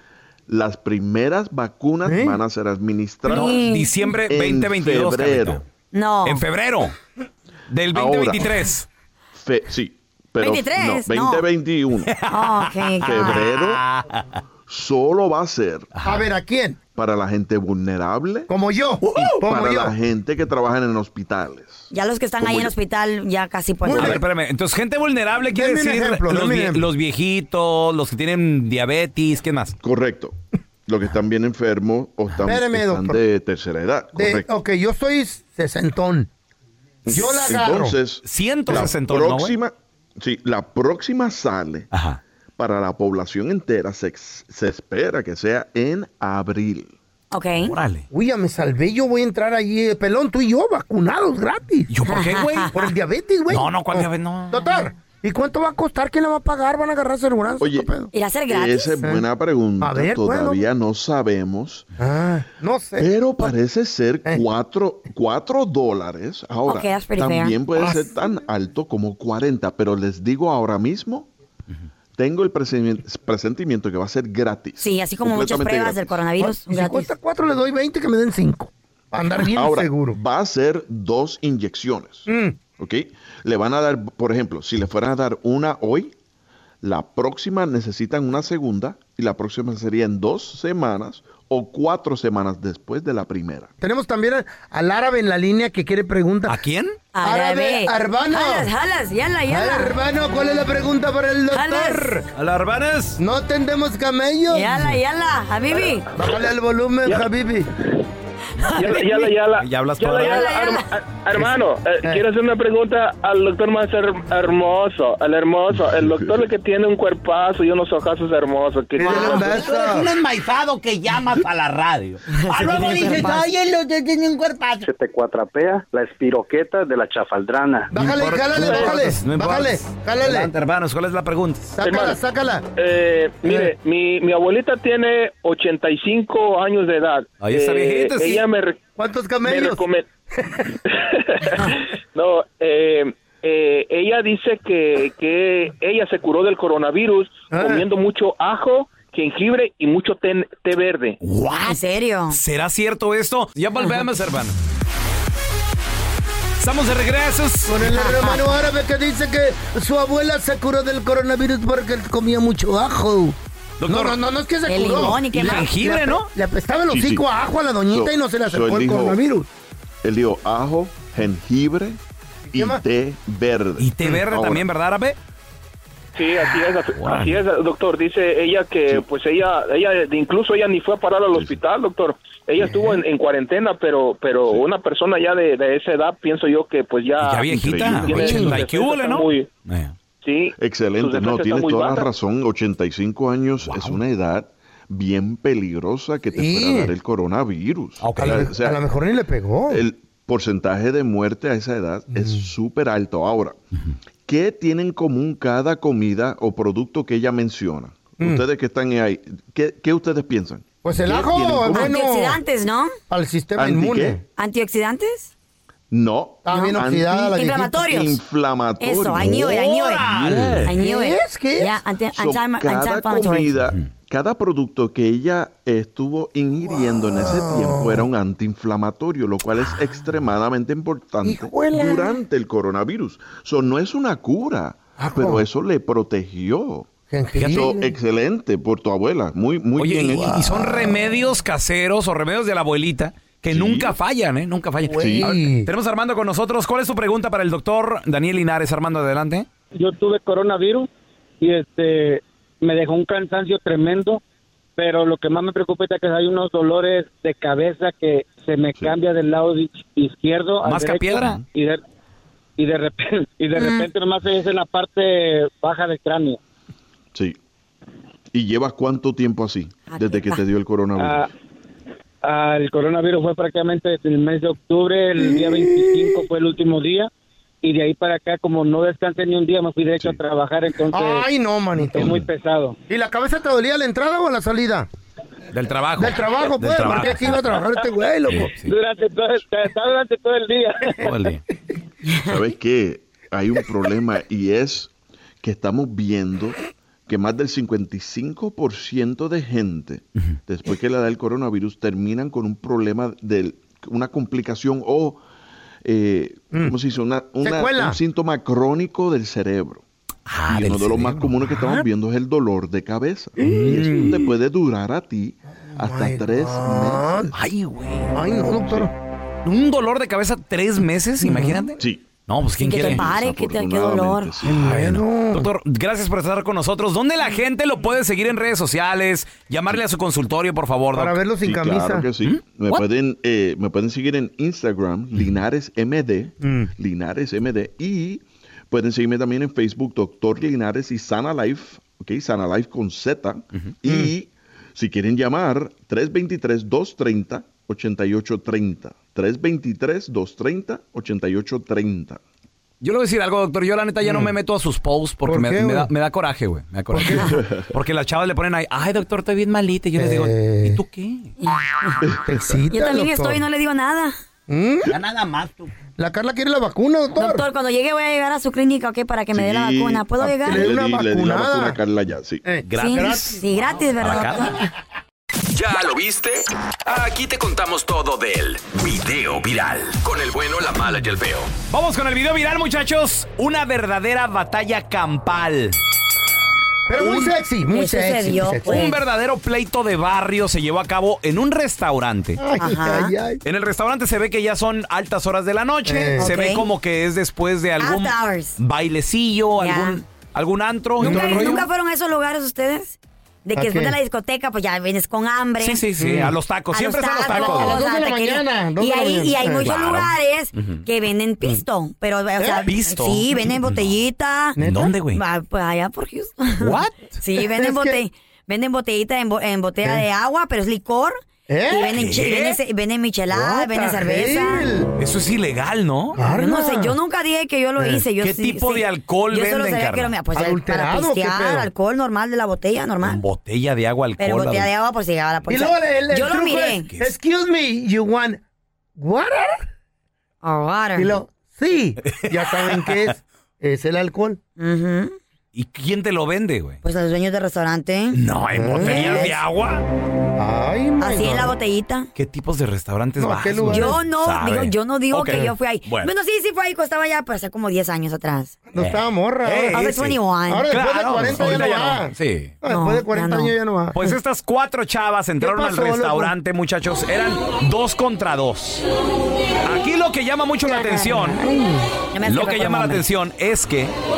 Las primeras vacunas ¿Eh? van a ser administradas. No, Mm. en diciembre 2022, Febrero. Oh. No. En febrero del Ahora. 2023. Fe- sí, pero 23, no, no. 2021. Oh, qué febrero solo va a ser Ah. A ver, ¿a quién? para la gente vulnerable. Como yo. Uh, Y Como para yo. la gente que trabaja en hospitales. Ya los que están ahí en el hospital ya casi A pues. ver, espérame. Entonces, gente vulnerable quiere Denme un decir ejemplo, los, denme un vie- ejemplo. los viejitos, los que tienen diabetes, ¿qué más? Correcto. Los que están bien enfermos o están, Espéreme, están doctor. de tercera edad. De- Correcto. ok, yo soy sesentón. Yo la agarro. Entonces, 160, la ¿no, güey? próxima, Sí, la próxima sale para la población entera. Se, ex- se espera que sea en abril. Ok. Uy, ya me salvé. Yo voy a entrar allí, eh, pelón, tú y yo, vacunados gratis. ¿Yo por qué, güey? Por el diabetes, güey. No, no, ¿cuál Oh. diabetes? No. Doctor, ¿y cuánto va a costar? ¿Quién la va a pagar? ¿Van a agarrar seguridad? Oye, ¿Irá a ser esa es buena pregunta. ¿Eh? A ver, bueno. Ah, Todavía no sabemos. no sé. Eh. Pero parece ser cuatro, cuatro dólares. Ahora, Ok, that's pretty también fair. puede Ah, ser sí. tan alto como 40, pero les digo ahora mismo, tengo el presentimiento, presentimiento que va a ser gratis. Sí, así como muchas Completamente pruebas gratis. del coronavirus. Si cuesta cuatro, le doy 20 que me den cinco. Para andar bien Ahora, seguro. va a ser dos inyecciones. Mm. ¿Ok? Le van a dar, por ejemplo, si le fueran a dar una hoy, la próxima necesitan una segunda y la próxima sería en dos semanas o cuatro semanas después de la primera. Tenemos también a- al árabe en la línea que quiere pregunta. ¿A quién? Árabe, Arbano. Jalas, jalas, yala, yala. Arbano, ¿cuál es la pregunta para el doctor? ¿Alarbanes? No tendemos camellos. Yala, yala, Habibi. Bájale al volumen, Habibi. Yala, yala, yala. Ya hablas Yala, yala, herma- hermano, eh, quiero hacer una pregunta al doctor más her- hermoso, al hermoso, el doctor el que tiene un cuerpazo y unos ojazos hermosos. Que Tú eres un enmaizado que llamas a la radio. Ah, luego dices, oye, los dos tienen un cuerpazo. se te cuatrapea la espiroqueta de la chafaldrana. Bájale, jálale, bájale. No importa. Bájale, jálale. Adelante, hermanos, ¿cuál es la pregunta? Sácala, sácala. Eh, mire, mi, mi abuelita tiene 85 años de edad. Ahí está Eh, viejita, sí. Ella me re- ¿Cuántos me camellos? recome- no, eh, eh, ella dice que, que ella se curó del coronavirus Ah. comiendo mucho ajo, jengibre y mucho té, té verde. Ah, ¿En serio? ¿Será cierto esto? Ya volvemos, hermano. Estamos de regreso. Con el hermano árabe que dice que su abuela se curó del coronavirus porque comía mucho ajo. Doctor. no, no, no, no es que se El curó. limón y qué más. jengibre, le ape- ¿no? Le apestaba el Sí, sí. hocico a ajo a la doñita So- y no se le so acercó él el dijo- coronavirus. Él dijo ajo, jengibre y té verde. Mm, Y té verde también, ¿verdad, árabe? Sí, así es, así- así es, doctor. Dice ella que, pues ella, ella, incluso ella ni fue a parar al hospital, doctor. Ella estuvo en, en cuarentena, pero, pero una persona ya de, de esa edad, pienso yo que, pues ya. Ya viejita, tiene- 80 y sus qué defensas hubo, ¿no? Eh. muy- sí. Excelente, Sus no, defensas tienes están muy toda la bajas. razón. 85 años es una edad bien peligrosa que te Sí. pueda dar el coronavirus. A lo, O sea, a lo mejor ni le pegó. el porcentaje de muerte a esa edad es súper alto. Ahora, ¿qué tiene en común cada comida o producto que ella menciona? Mm. Ustedes que están ahí, ¿qué, qué ustedes piensan? Pues el ¿Qué tienen ajo en es común? bueno Antioxidantes, ¿no? al sistema ¿Anti inmune. qué? ¿Antioxidantes? No. Está bien oxidada la viejita. Inflamatorios. Inflamatorios. Eso, I knew it, I knew it. Órale. I knew it. ¿Qué es? ¿Qué es? Yeah, anti- So, anti- cada anti-inflammatory. comida, Mm. cada producto que ella estuvo ingiriendo en ese tiempo era un antiinflamatorio, lo cual es extremadamente importante Hijuela. durante el coronavirus. So, no es una cura, pero eso le protegió. Jengibre. So, excelente por tu abuela, muy muy Oye, bien y, hecho. y son remedios caseros o remedios de la abuelita que nunca fallan, ¿eh? Nunca fallan. Güey. A ver, tenemos a Armando con nosotros. ¿Cuál es tu pregunta para el doctor Daniel Linares? Armando, adelante. yo tuve coronavirus y este me dejó un cansancio tremendo, pero lo que más me preocupa es que hay unos dolores de cabeza que se me cambia del lado di- izquierdo al ¿Masca derecho piedra? y de y de repente y de repente nomás es en la parte baja del cráneo. Sí. ¿Y llevas cuánto tiempo así desde que te dio el coronavirus? Ah, ah, el coronavirus fue prácticamente desde el mes de octubre, el día 25 fue el último día y de ahí para acá como no descansé ni un día me fui derecho a trabajar, entonces Ay, no, manito. es muy pesado. ¿Y la cabeza te dolía a la entrada o a la salida? Del trabajo. Del trabajo, pues, porque aquí iba a trabajar este güey, loco. Durante todo, el- está durante todo el día. ¿Sabes qué? Hay un problema y es que estamos viendo que más del 55% de gente, después que le da el coronavirus, terminan con un problema de una complicación o, eh, ¿cómo se dice? Una, una- Secuela. un síntoma crónico del cerebro. y del uno de los más comunes que estamos viendo es el dolor de cabeza. Y esto te puede durar a ti hasta tres meses. Ay, güey. Ay, no, doctor. Un dolor de cabeza tres meses, imagínate. Sí. No, pues quién que quiere. te pare, que te, qué dolor. Ay, no. Doctor, gracias por estar con nosotros. ¿Dónde la gente lo puede seguir en redes sociales? Llamarle a su consultorio, por favor. doc. Sí, Claro que sí. Me, ¿Mm? What? pueden, eh, me pueden seguir en Instagram, LinaresMD, Mm. LinaresMD, y pueden seguirme también en Facebook, Doctor Linares y Sana Life, ok, Sana Life con Z, Mm. y si quieren llamar, 323-230-8830. 323-230-8830. Yo le voy a decir algo, doctor. Yo, la neta, ya no Mm. me meto a sus posts porque ¿Por me, qué, me güey? da, me da coraje, güey. Me da coraje. Porque las chavas le ponen ahí, ay, doctor, estoy bien malita. Y yo les digo, ¿y tú qué? Te excita, Yo también doctor. estoy y no le digo nada. ¿Mm? Ya nada más tú. La Carla quiere la vacuna, doctor. Doctor, cuando llegue voy a llegar a su clínica, ¿ok? Para que me dé la Sí, vacuna. ¿Puedo ah, llegar? Le, di- le di la vacuna a Carla ya, sí. Sí, Sí, gratis, ¿verdad? ¿Ya lo viste? Aquí te contamos todo del video viral. Con el bueno, la mala y el feo. Vamos con el video viral, muchachos. Una verdadera batalla campal. Pero muy sexy, muy ¿Qué sexy, sucedió, sexy. pues? Un verdadero pleito de barrio se llevó a cabo en un restaurante. Ay, Ajá. ay, ay. En el restaurante se ve que ya son altas horas de la noche. Eh. Se ve Ok. como que es después de algún After hours. bailecillo, Ya. algún, algún antro. y ¿Nunca, todo el rollo. nunca fueron a esos lugares ustedes? ¿A De que después qué? de la discoteca, pues ya vienes con hambre. Sí, sí, sí, a los tacos. Siempre es a los tacos. A las dos de la Ah, taquería. mañana, dos Y de la hay, mañana. y hay Sí. muchos Claro. lugares Ujú. que venden pisto. Pero, o sea, ¿Eh? ¿Pisto? Sí, venden botellita. ¿Neta? ¿Dónde, güey? Va- Pues allá por Houston. ¿What? Sí, Es que- venden botella. Venden botellita en, bo- en botella ¿Eh? de agua, pero es licor. ¿Eh? Y venden, ¿Qué? chi- venden, ce- venden michelada, venden cerveza. Eso es ilegal, ¿no? Yo no sé, yo nunca dije que yo lo Eh, hice. Yo ¿qué sí- tipo sí. de alcohol yo solo venden, sabía que Carla? lo me pues, el- para ¿Adulterado o qué pistear, pedo? alcohol normal de la botella, Mm. normal. Botella de agua, alcohol. Pero botella adulto. de agua por si llegaba la Y policía. luego el, el pues, yo lo truco miré. es, excuse me, you want water? water. Y lo, sí, ya saben qué es. Es el alcohol. ¿Y quién te lo vende, güey? Pues a los dueños del restaurante. No, hay botellas de agua. Ay, Así en la botellita. ¿Qué tipos de restaurantes vas, güey? Yo no, Sabe. digo, yo no digo Ok. que yo fui ahí. Bueno. Bueno. sí, sí fue ahí, costaba ya, pero pues, hace como 10 años atrás. No estaba morra. Eh, ahora. Ahora ese. 21. Ahora Claro, después de 40 ya no ahorita va. ya no. Sí. No, después de 40 años ya no va. Pues estas cuatro chavas entraron pasó, al loco? restaurante, muchachos. Eran dos contra dos. Aquí lo que llama mucho la atención, me hace lo que recordar, llama la hombre. atención es que